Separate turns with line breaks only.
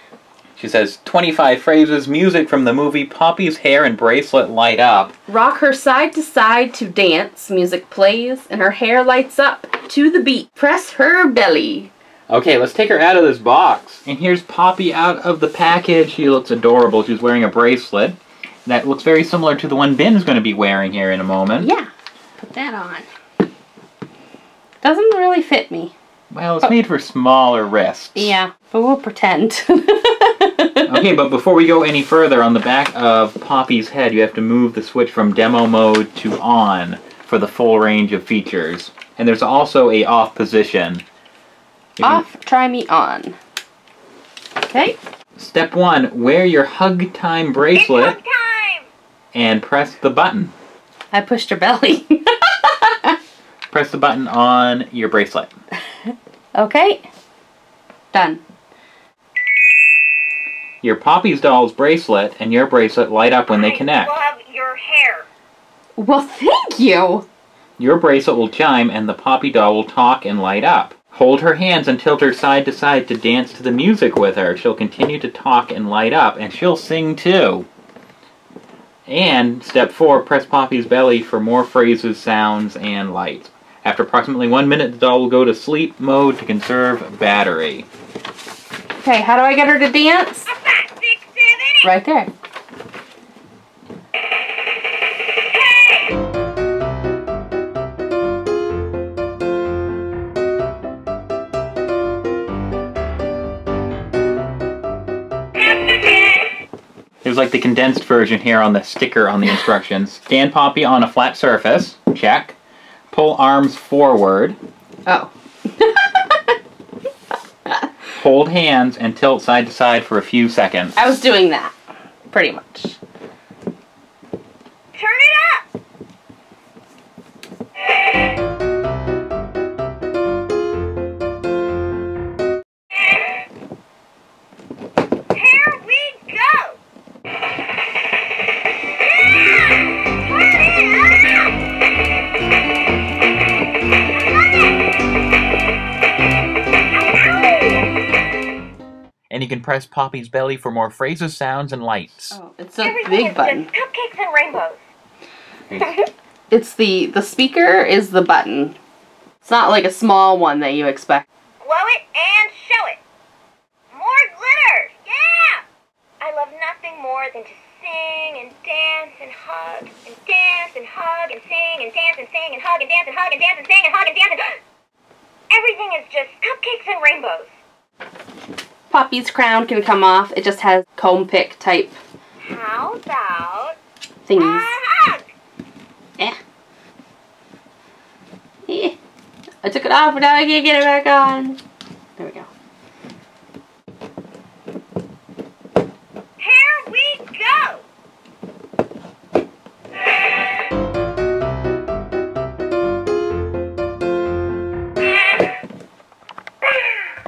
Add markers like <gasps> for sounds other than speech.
She says 25 phrases, music from the movie Poppy's hair and bracelet light up.
Rock her side to side to dance. Music plays and her hair lights up to the beat. Press her belly.
Okay, let's take her out of this box. And here's Poppy out of the package. She looks adorable. She's wearing a bracelet that looks very similar to the one Bin's going to be wearing here in a moment.
Yeah, put that on. Doesn't really fit me.
Well, it's oh. made for smaller wrists.
Yeah, but we'll pretend. <laughs>
Okay, but before we go any further, on the back of Poppy's head, you have to move the switch from demo mode to on for the full range of features. And there's also a off position. You can-
Off, try me on. Okay.
Step one, wear your hug time
It's
bracelet
hug time!
and press the button.
I pushed her belly.
Press the button on your bracelet. <laughs>
okay. Done.
Your Poppy's doll's bracelet and your bracelet light up when they connect.
I
connect.
love your hair.
Well, thank you.
Your bracelet will chime and the Poppy doll will talk and light up. Hold her hands and tilt her side to side to dance to the music with her. She'll continue to talk and light up, and she'll sing too. And step four, press Poppy's belly for more phrases, sounds, and lights. After approximately one minute, the doll will go to sleep mode to conserve battery.
Okay, how do I get her to dance?
A five, six, seven, eight.
Right there.
There's like the condensed version here on the sticker on the instructions. Stand Poppy on a flat surface. Check. Pull arms forward.
Oh. <laughs>
Hold hands and tilt side to side for a few seconds.
I was doing that. Pretty much.
Turn it up!
Press Poppy's belly for more phrases, sounds, and lights.
Oh, it's a
Everything
big button.
cupcakes and rainbows. <laughs>
It's the the speaker is the button. It's not like a small one that you expect.
Blow it and show it. More glitter! Yeah! I love nothing more than to sing and dance and hug and dance and hug and sing and dance and sing and hug and dance and hug and dance and sing and hug and dance and <gasps> everything is just cupcakes and rainbows.
Poppy's crown can come off. It just has comb pick type
How about
thingies. Eh. Eh. I took it off, but now I can't get it back on. There we go.
Here we go!